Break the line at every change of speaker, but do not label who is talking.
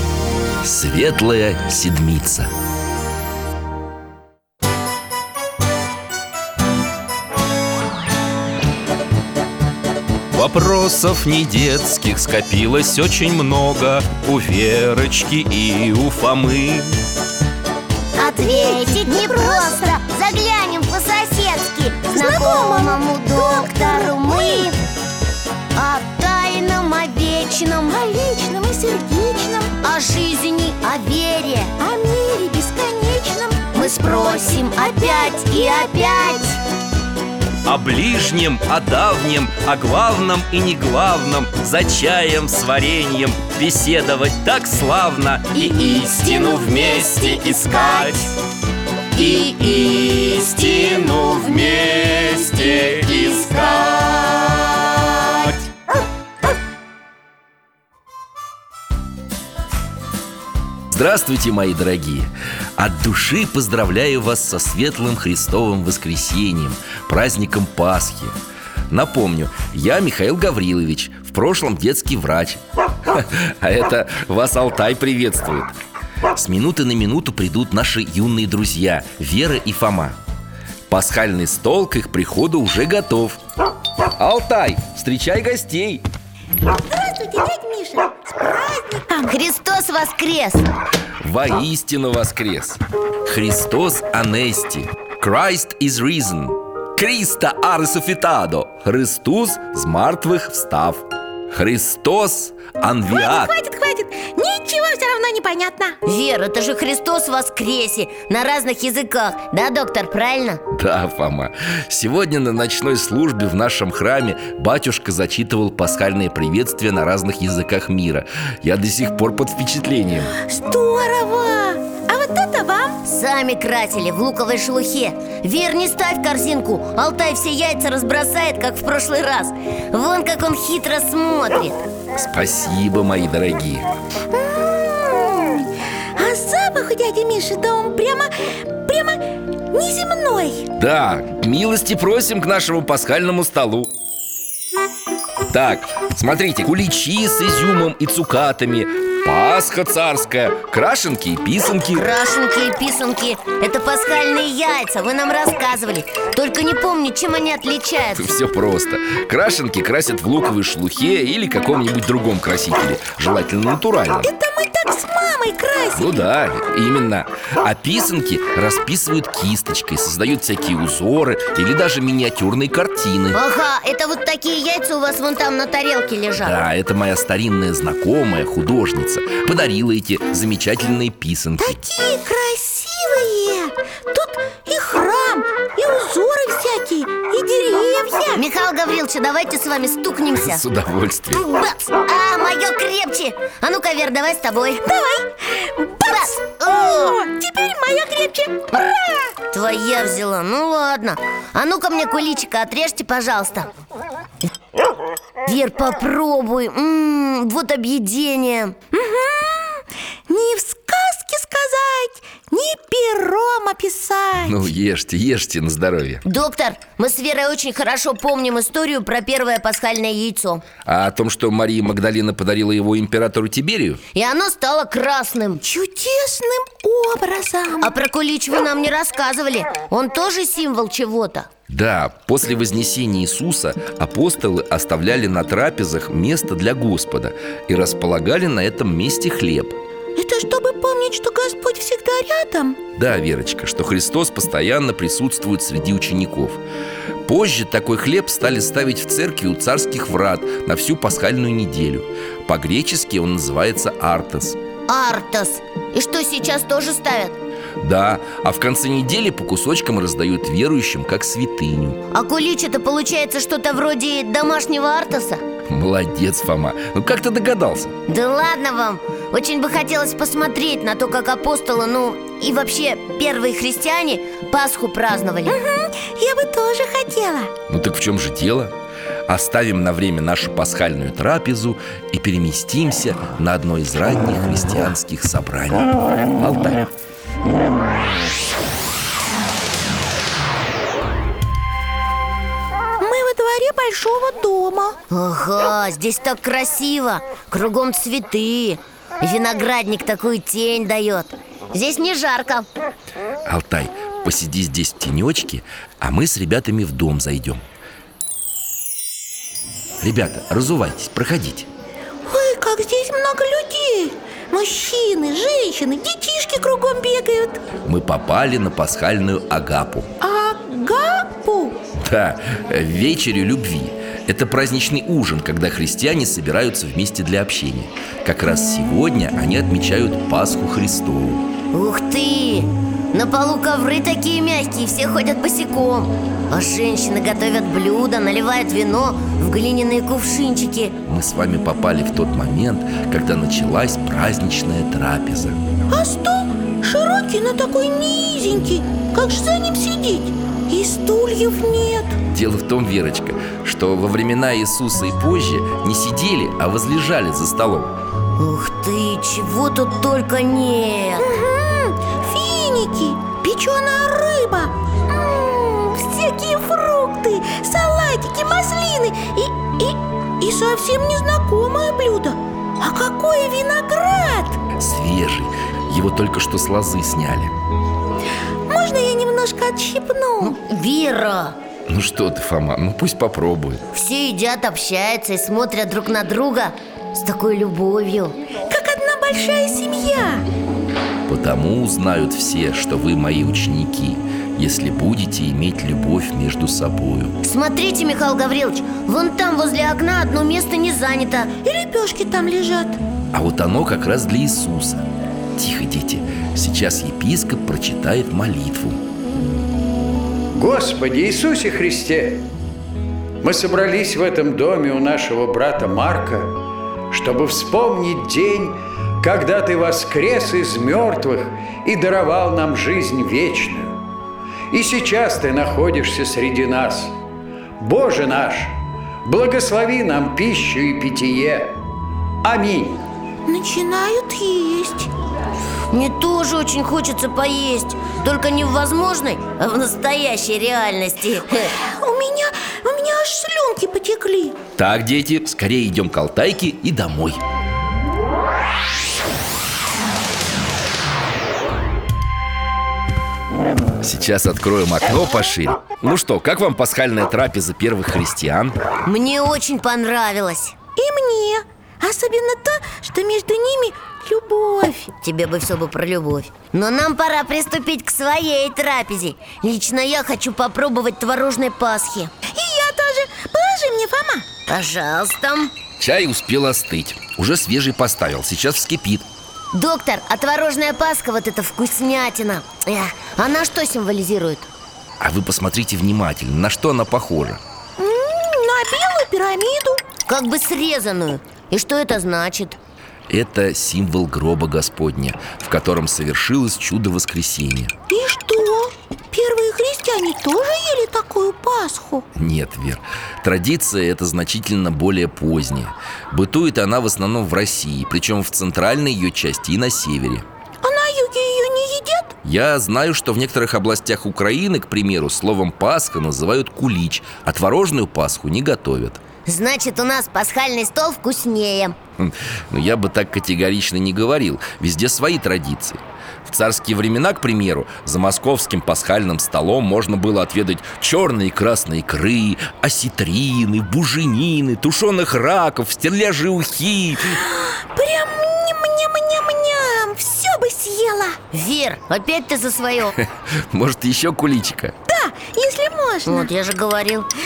Светлая седмица. Вопросов не детских скопилось очень много У Верочки и у Фомы
Ответить непросто Заглянем по-соседски Знакомому доктору мы О тайном, о вечном
О личном и сердечном,
О жизни, о вере
о мире бесконечном
Мы спросим опять и опять
О ближнем, о давнем, о главном и не главном За чаем с вареньем беседовать так славно
И истину вместе искать.
И истину вместе искать Здравствуйте, мои дорогие! От души поздравляю вас со светлым Христовым воскресением, праздником Пасхи. Напомню, я Михаил Гаврилович, в прошлом детский врач. А это вас Алтай приветствует. С минуты на минуту придут наши юные друзья Вера и Фома. Пасхальный стол к их приходу уже готов. Алтай, встречай гостей!
Здравствуйте, дядь Миша С праздником!
Христос воскрес!
Воистину воскрес Христос Анести Christ is risen Криста аресуфитадо Христос с мертвых встав Христос анвиат
Хватит, хватит! Ничего все равно не понятно
Вера, это же Христос воскресе На разных языках Да, доктор, правильно?
Да, Фома Сегодня на ночной службе в нашем храме Батюшка зачитывал пасхальные приветствия на разных языках мира Я до сих пор под впечатлением
Здорово! А вот это вам!
Сами красили в луковой шелухе Вер, не ставь корзинку Алтай все яйца разбросает, как в прошлый раз Вон как он хитро смотрит
Спасибо, мои дорогие
М, А запах у дяди Миши дом прямо, прямо неземной
Да, милости просим к нашему пасхальному столу Так, смотрите, куличи с изюмом и цукатами Пасха царская, крашенки и писанки
Крашенки и писанки – это пасхальные яйца, вы нам рассказывали Только не помню, чем они отличаются
все просто Крашенки красят в луковой шелухе или каком-нибудь другом красителе Желательно натуральном
Это мы так с мамой красим
Ну да, именно А писанки расписывают кисточкой Создают всякие узоры или даже миниатюрные картины
Ага, это вот такие яйца у вас вон там на тарелке лежат
Да, это моя старинная знакомая, художница Подарила эти замечательные писанки
Такие красивые! Тут и храм, и узоры всякие, и деревья
Михаил Гаврилович, давайте с вами стукнемся
С удовольствием
Бац! А, мое крепче! А ну-ка, Вер, давай с тобой
Давай!
Бац!
Бац!
О!
О, теперь моя крепче! Ура!
Твоя взяла, ну ладно А ну-ка мне куличика отрежьте, пожалуйста Вер, попробуй М, Вот объедение
Не в сказке сказать, не пером описать
Ну, ешьте, ешьте на здоровье
Доктор, мы с Верой очень хорошо помним историю про первое пасхальное яйцо
А о том, что Мария Магдалина подарила его императору Тиберию
И оно стало красным
Чудесным образом
А про кулич вы нам не рассказывали Он тоже символ чего-то
Да, после вознесения Иисуса апостолы оставляли на трапезах место для Господа И располагали на этом месте хлеб
Это чтобы помнить, что Господь всегда рядом
Да, Верочка, что Христос постоянно присутствует среди учеников. Позже такой хлеб стали ставить в церкви у царских врат на всю пасхальную неделю. По-гречески он называется артес.
Артас И что, сейчас тоже ставят?
Да, а в конце недели по кусочкам раздают верующим как святыню.
А кулич это получается что-то вроде домашнего артаса?
Молодец, Фома. Ну как ты догадался?
Да ладно вам! Очень бы хотелось посмотреть на то, как апостолы, ну и вообще первые христиане Пасху праздновали
Я бы тоже хотела
Ну так в чем же дело? Оставим на время нашу пасхальную трапезу и переместимся на одно из ранних христианских собраний. Алтай.
Мы во дворе большого дома
Ага, здесь так красиво Кругом цветы И Виноградник такую тень дает Здесь не жарко
Алтай, посиди здесь в тенечке, а мы с ребятами в дом зайдем. Ребята, разувайтесь, проходите.
Ой, как здесь много людей Мужчины, женщины, детишки кругом бегают А
Мы попали на пасхальную агапу.
Агапу
Да, э, вечерю любви. Это праздничный ужин, когда христиане собираются вместе для общения. Как раз сегодня они отмечают Пасху Христову.
Ух ты! На полу ковры такие мягкие, все ходят босиком А женщины готовят блюда, наливают вино в глиняные кувшинчики
Мы с вами попали в тот момент, когда началась праздничная трапеза.
А стол широкий, но такой низенький Как же за ним сидеть? И стульев нет
Дело в том, Верочка, что во времена Иисуса и позже не сидели, а возлежали за столом.
Ух ты, чего тут только нет
Мгм, Финики, печеная рыба М, Всякие фрукты, салатики, маслины И, и, и совсем незнакомое блюдо А какой виноград!
Свежий. Его только что с лозы сняли.
Можно я немножко отщипну?
Вера,
Ну что ты, Фома, ну пусть попробует.
все едят, общаются и смотрят друг на друга с такой любовью
Как одна большая семья
Потому узнают все, что вы мои ученики, если будете иметь любовь между собою.
Смотрите, Михаил Гаврилович, вон там возле окна одно место не занято
И лепешки там лежат
А вот оно как раз для Иисуса. Тихо, дети, сейчас епископ прочитает молитву.
Господи Иисусе Христе, мы собрались в этом доме у нашего брата Марка, чтобы вспомнить день, когда Ты воскрес из мертвых и даровал нам жизнь вечную. И сейчас Ты находишься среди нас. Боже наш, благослови нам пищу и питье. Аминь.
Начинают есть
Мне тоже очень хочется поесть Только не в возможной, а в настоящей реальности
У меня, у меня аж слюнки потекли
Так, дети, скорее идем к Алтайке и домой. Сейчас откроем окно пошире. Ну что, как вам пасхальная трапеза первых христиан?
Мне очень понравилось
И мне Особенно то, что между ними любовь
Тебе бы все бы про любовь Но нам пора приступить к своей трапезе Лично я хочу попробовать творожной пасхи
И я тоже. Положи мне, Фома.
Пожалуйста
Чай успел остыть. Уже свежий поставил, сейчас вскипит.
Доктор, а творожная пасха вот это вкуснятина Эх, Она что символизирует?
А вы посмотрите внимательно, на что она похожа.
М, На белую пирамиду.
Как бы срезанную И что это значит?
Это символ гроба Господня, в котором совершилось чудо воскресения.
И что? Первые христиане тоже ели такую Пасху?
Нет, Вер. Традиция эта значительно более поздняя. Бытует она в основном в России, причем в центральной ее части и на севере.
А на юге ее не едят?
Я знаю, что в некоторых областях Украины, к примеру, словом «пасха» называют «кулич», а творожную пасху не готовят.
Значит, у нас пасхальный стол вкуснее
Хм, Но я бы так категорично не говорил. Везде свои традиции. В царские времена, к примеру, за московским пасхальным столом можно было отведать черные и красные икры, осетрины, буженины, тушеных раков, стерляжьи ухи.
Прям ням-ням-ням-ням. Все бы съела.
Вер, опять ты за свое
Может, еще куличика?
Да, если можно.
Вот, я же говорил